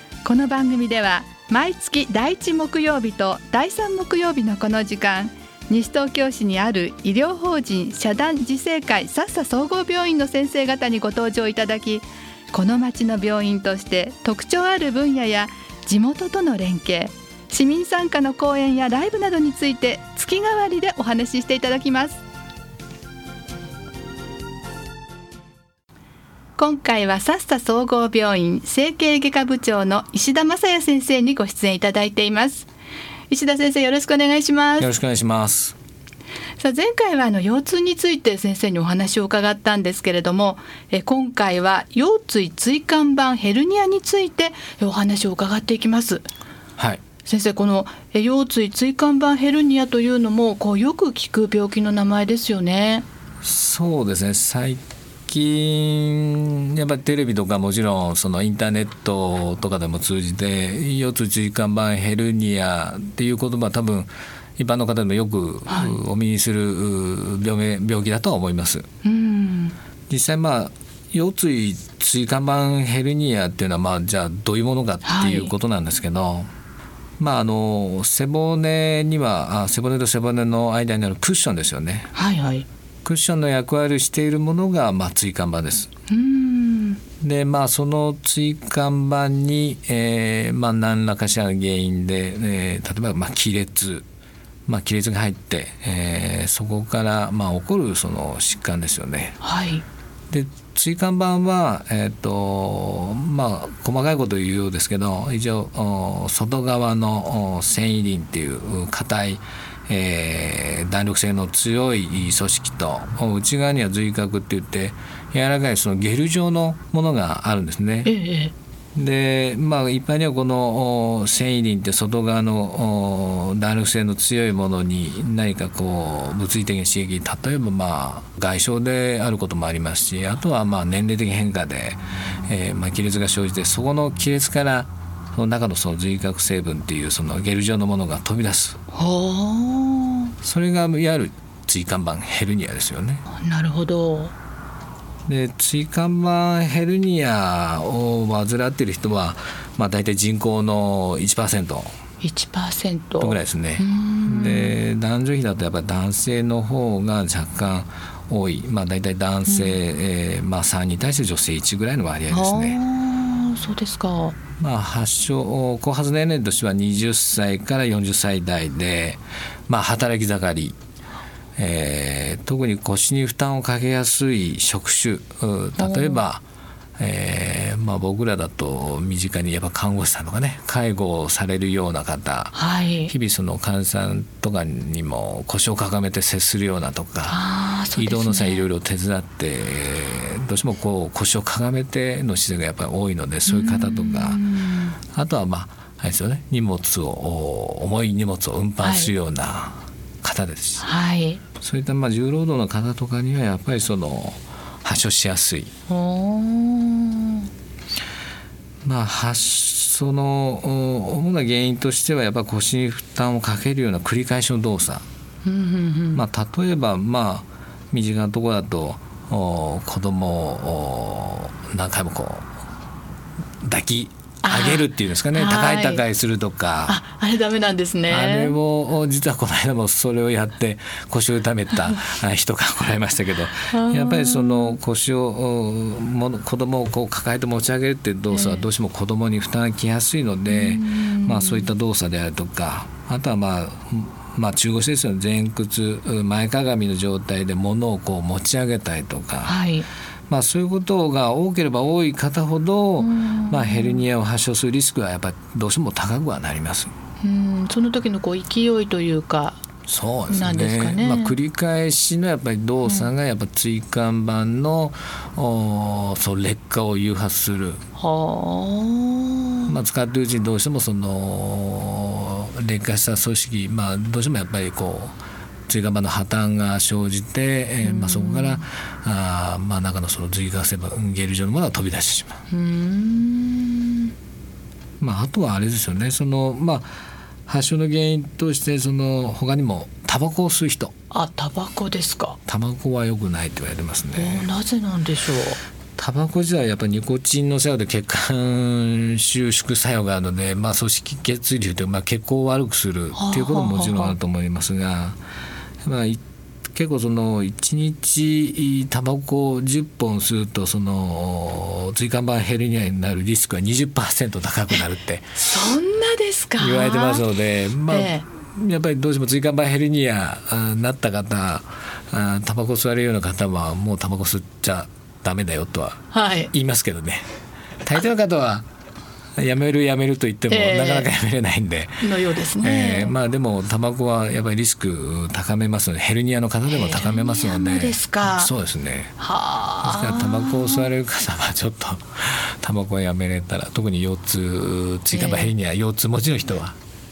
この番組では毎月第1木曜日と第3木曜日のこの時間西東京市にある医療法人社団自生会さっさ総合病院の先生方にご登場いただきこの町の病院として特徴ある分野や地元との連携市民参加の講演やライブなどについて月替わりでお話ししていただきます。今回はサッサ総合病院整形外科部長の石田正也先生にご出演いただいています。石田先生よろしくお願いします。よろしくお願いします。さあ前回はあの腰痛について先生にお話を伺ったんですけれどもえ今回は腰椎椎間板ヘルニアについてお話を伺っていきます。はい。先生この腰椎椎間板ヘルニアというのもこうよく聞く病気の名前ですよね。そうですね。最近やっぱりテレビとかもちろんそのインターネットとかでも通じて腰椎椎間板ヘルニアっていう言葉は多分一般の方でもよくお耳にする病名病気だとは思います。実際まあ腰椎椎間板ヘルニアっていうのはまあじゃあどういうものかっていうことなんですけど、はい、まああの背骨には背骨と背骨の間にあるクッションですよね。はいはいクッションの役割をしているものが、まあ、椎間板です。でまあその椎間板に、えーまあ、何らかしらの原因で、えー、例えば、まあ、亀裂、まあ、亀裂が入って、えー、そこから、まあ、起こるその疾患ですよね。はい、で椎間板は、えーとまあ、細かいこと言うようですけど一応外側の繊維輪っていう硬いえー、弾力性の強い組織と内側には髄核って言って柔らかいそのゲル状のものがあるんですね。えでまあ一般にはこの繊維輪って外側の弾力性の強いものに何かこう物理的な刺激例えばまあ外傷であることもありますしあとはまあ年齢的変化で、えー、まあ亀裂が生じてそこの亀裂からその中のその髄核成分っていうそのゲル状のものが飛び出すそれがいわゆる椎間板ヘルニアですよね。なるほどで椎間板ヘルニアを患っている人は、まあ、大体人口の1%。1%ぐらいですね。で男女比だとやっぱり男性の方が若干多い、まあ、大体男性、えーまあ、3に対して女性1ぐらいの割合ですね。そうですか、まあ、発症後発年齢としては20歳から40歳代で、まあ、働き盛り、えー、特に腰に負担をかけやすい職種例えばえーまあ、僕らだと身近にやっぱ看護師さんとかね介護をされるような方、はい、日々その患者さんとかにも腰をかがめて接するようなとか、ね、移動の際いろいろ手伝ってどうしてもこう腰をかがめての姿勢がやっぱり多いのでそういう方とかあとはまああれですよね荷物を重い荷物を運搬するような方です。し、はい、そういったまあ重労働の方とかにはやっぱりその。発症しやすい。まあ、発その主な原因としてはやっぱ腰に負担をかけるような繰り返しの動作、まあ、例えばまあ身近なところだと子供を何回もこう抱き上げるっていうんですかね。高い高いするとか。ああれダメなんですね。あれを実はこの間もそれをやって腰を痛めた 人が来られましたけどやっぱりその腰をも子供をこう抱えて持ち上げるっていう動作はどうしても子供に負担がきやすいので、まあ、そういった動作であるとかあとはまあまあ、中腰ですよね。前屈前かがみの状態で物をこう持ち上げたりとか、はい、まあ、そういうことが多ければ多い方ほど、まあ、ヘルニアを発症するリスクはやっぱりどうしても高くはなります。うん。その時のこう勢いというかそうですね。まあ、繰り返しのやっぱり動作がやっぱ椎間板の、うん、おそう劣化を誘発する。はまあ、使っているうちにどうしてもその劣化した組織、まあ、どうしてもやっぱりこう椎間板の破綻が生じて、えーまあ、そこからあ、まあ、中のその髄核性ゲル状のものが飛び出してしまう。まあ、あとはあれですよね。その、まあ、発症の原因としてその他にもタバコを吸う人。あタバコですか。タバコは良くないと言われてますね。なぜなんでしょうタバコ自体はやっぱりニコチンの作用で血管収縮作用があるので、まあ、組織血流という、まあ、血行を悪くするっていうことももちろんあると思いますが、まあ、結構その1日タバコを10本吸うとその椎間板ヘルニアになるリスクは20%高くなるってそんなですか？言われてますので、まあ、ええ、やっぱりどうしても椎間板ヘルニアになった方タバコ吸われるような方はもうタバコ吸っちゃダメだよとは言いますけどね、はい、大抵の方はやめるやめると言っても、えー、なかなかやめれないんで。のようですね、えー、まあでもタバコはやっぱりリスク高めますのでヘルニアの方でも高めますので。ですか。そうですね。はですからタバコを吸われる方はちょっとタバコをやめれたら特に腰痛椎間板ヘルニア、えー、腰痛持ちの人は